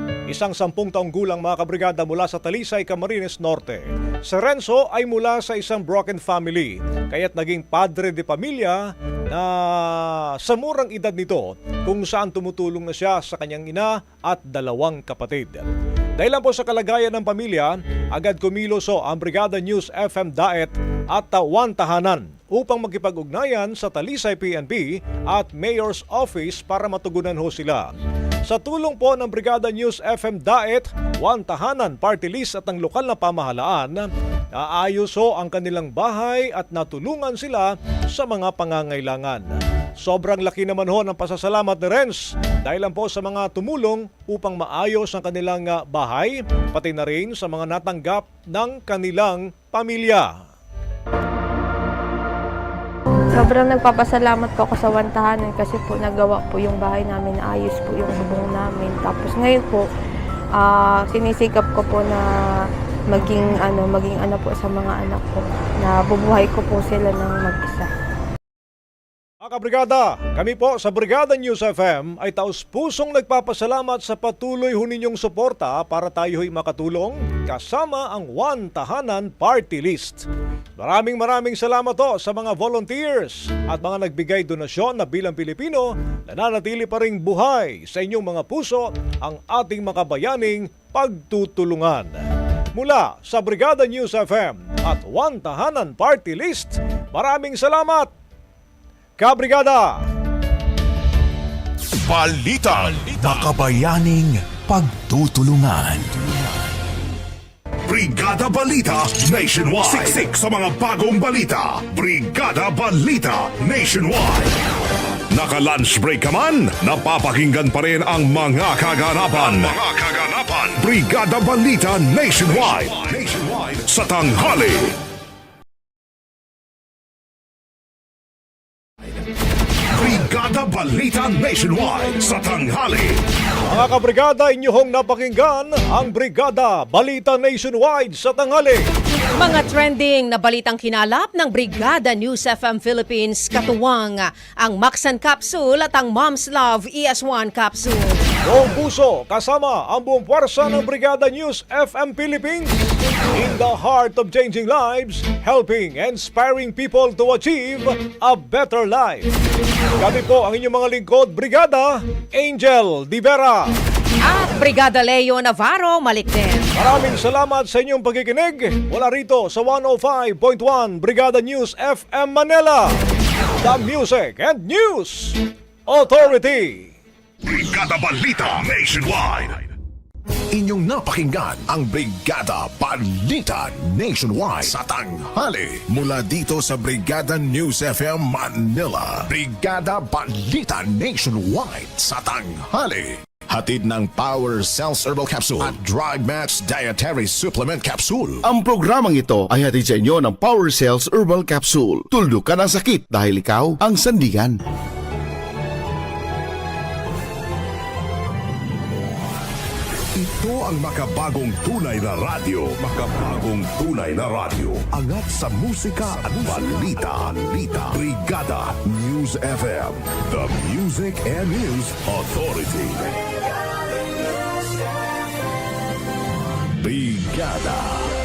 isang sampung taong gulang mga kabrigada mula sa Talisay, Camarines Norte. Si Renzo ay mula sa isang broken family, kaya't naging padre de pamilya na sa murang edad nito kung saan tumutulong na siya sa kanyang ina at dalawang kapatid. Dahil po sa kalagayan ng pamilya, agad kumiloso ang Brigada News FM Daet at Tawan Tahanan upang makipag-ugnayan sa Talisay PNP at Mayor's Office para matugunan ho sila. Sa tulong po ng Brigada News FM Daet, Wan Tahanan Party List at ang lokal na pamahalaan, naayos ho ang kanilang bahay at natulungan sila sa mga pangangailangan. Sobrang laki naman ho ng pasasalamat ni Renz dahil po sa mga tumulong upang maayos ang kanilang ah, bahay, pati na rin sa mga natanggap ng kanilang pamilya. Sobrang nagpapasalamat po ako sa Wantahanan kasi po nagawa po yung bahay namin, naayos po yung bubong namin. Tapos ngayon po, ah, sinisikap ko po na maging ano, maging ano po sa mga anak ko, na bubuhay ko po sila ng mag-isa. Kabrigada, kami po sa Brigada News FM ay taos pusong nagpapasalamat sa patuloy ho ninyong suporta para tayo'y makatulong kasama ang One Tahanan Party List. Maraming maraming salamat to sa mga volunteers at mga nagbigay donasyon na bilang Pilipino nananatili pa ring buhay sa inyong mga puso ang ating makabayaning pagtutulungan. Mula sa Brigada News FM at One Tahanan Party List, maraming salamat! Kabrigada! Balita. Makabayaning pagtutulungan. Brigada Balita Nationwide. Siksik sa mga bagong balita. Brigada Balita Nationwide. Naka-lunch break ka man, napapakinggan pa rin ang mga kaganapan. mga kaganapan. Brigada Balita Nationwide. Nationwide. Sa tanghali. Brigada Balita Nationwide. Sa tanghali. Mga kabrigada, inyong napakinggan ang Brigada Balita Nationwide sa tanghali. Mga trending na balitang kinalap ng Brigada News FM Philippines katuwang ang Maxan Capsule at ang Mom's Love ES1 Capsule. Buong puso kasama ang buong puwersa ng Brigada News FM Philippines. In the heart of changing lives, helping and inspiring people to achieve a better life. Kami po ang inyong mga lingkod, Brigada Angel Divera. At Brigada Leo Navarro Malikden. Maraming salamat sa inyong pagkikinig. Wala rito sa 105.1 Brigada News FM Manila. The Music and News Authority. Brigada Balita Nationwide. Inyong napakinggan ang Brigada Balita Nationwide sa tanghali. Mula dito sa Brigada News FM Manila. Brigada Balita Nationwide sa tanghali. Hatid ng Power Cells Herbal Capsule at Drug Match Dietary Supplement Capsule. Ang programang ito ay hatid sa inyo ng Power Cells Herbal Capsule. Tuldo ka ng sakit dahil ikaw ang sandigan. Ang makabagong tunay na radyo. Makabagong tunay na radyo. Angat sa musika at balita. balita. Brigada News FM. The Music and News Authority. Brigada